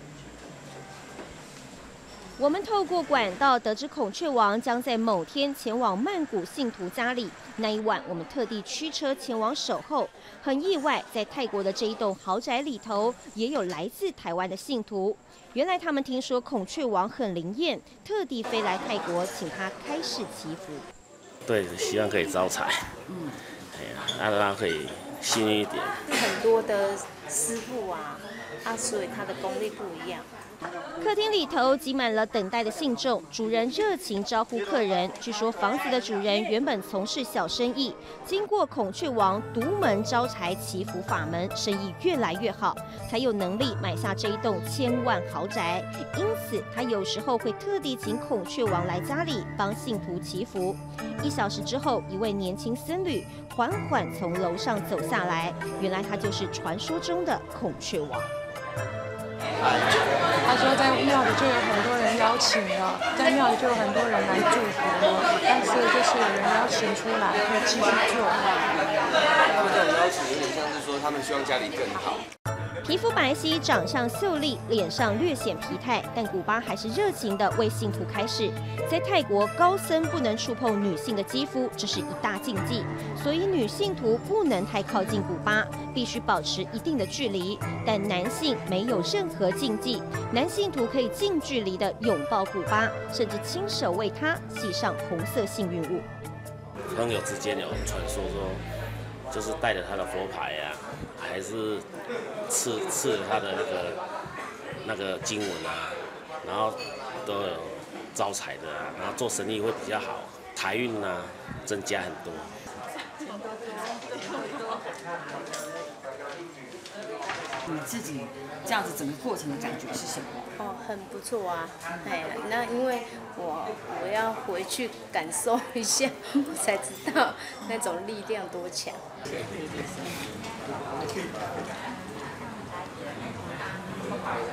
我们透过管道得知，孔雀王将在某天前往曼谷信徒家里。那一晚，我们特地驱车前往守候。很意外，在泰国的这一栋豪宅里头，也有来自台湾的信徒。原来他们听说孔雀王很灵验，特地飞来泰国，请他开示祈福。对，希望可以招财。嗯，哎呀，让他可以幸运一点。很多的师傅啊，啊，所以他的功力不一样。客厅里头挤满了等待的信众，主人热情招呼客人。据说房子的主人原本从事小生意，经过孔雀王独门招财祈福法门，生意越来越好，才有能力买下这一栋千万豪宅。因此，他有时候会特地请孔雀王来家里帮信徒祈福。一小时之后，一位年轻僧侣缓缓从楼上走下来，原来他就是传说中的孔雀王。他说在庙里就有很多人邀请了，在庙里就有很多人来祝福了，但是就是有人邀请出来，可以继续做。他们这种邀请有点像是说他们希望家里更好。皮肤白皙，长相秀丽，脸上略显疲态，但古巴还是热情的为信徒开示。在泰国，高僧不能触碰女性的肌肤，这是一大禁忌，所以女信徒不能太靠近古巴，必须保持一定的距离。但男性没有任何禁忌，男信徒可以近距离的拥抱古巴，甚至亲手为他系上红色幸运物。朋友之间有传说说，就是带着他的佛牌呀。还是刺刺他的那个那个经文啊，然后都有招财的啊，然后做生意会比较好，财运呢增加很多。你自己这样子整个过程的感觉是什么？哦，很不错啊，哎，那因为我我要回去感受一下，我才知道那种力量多强。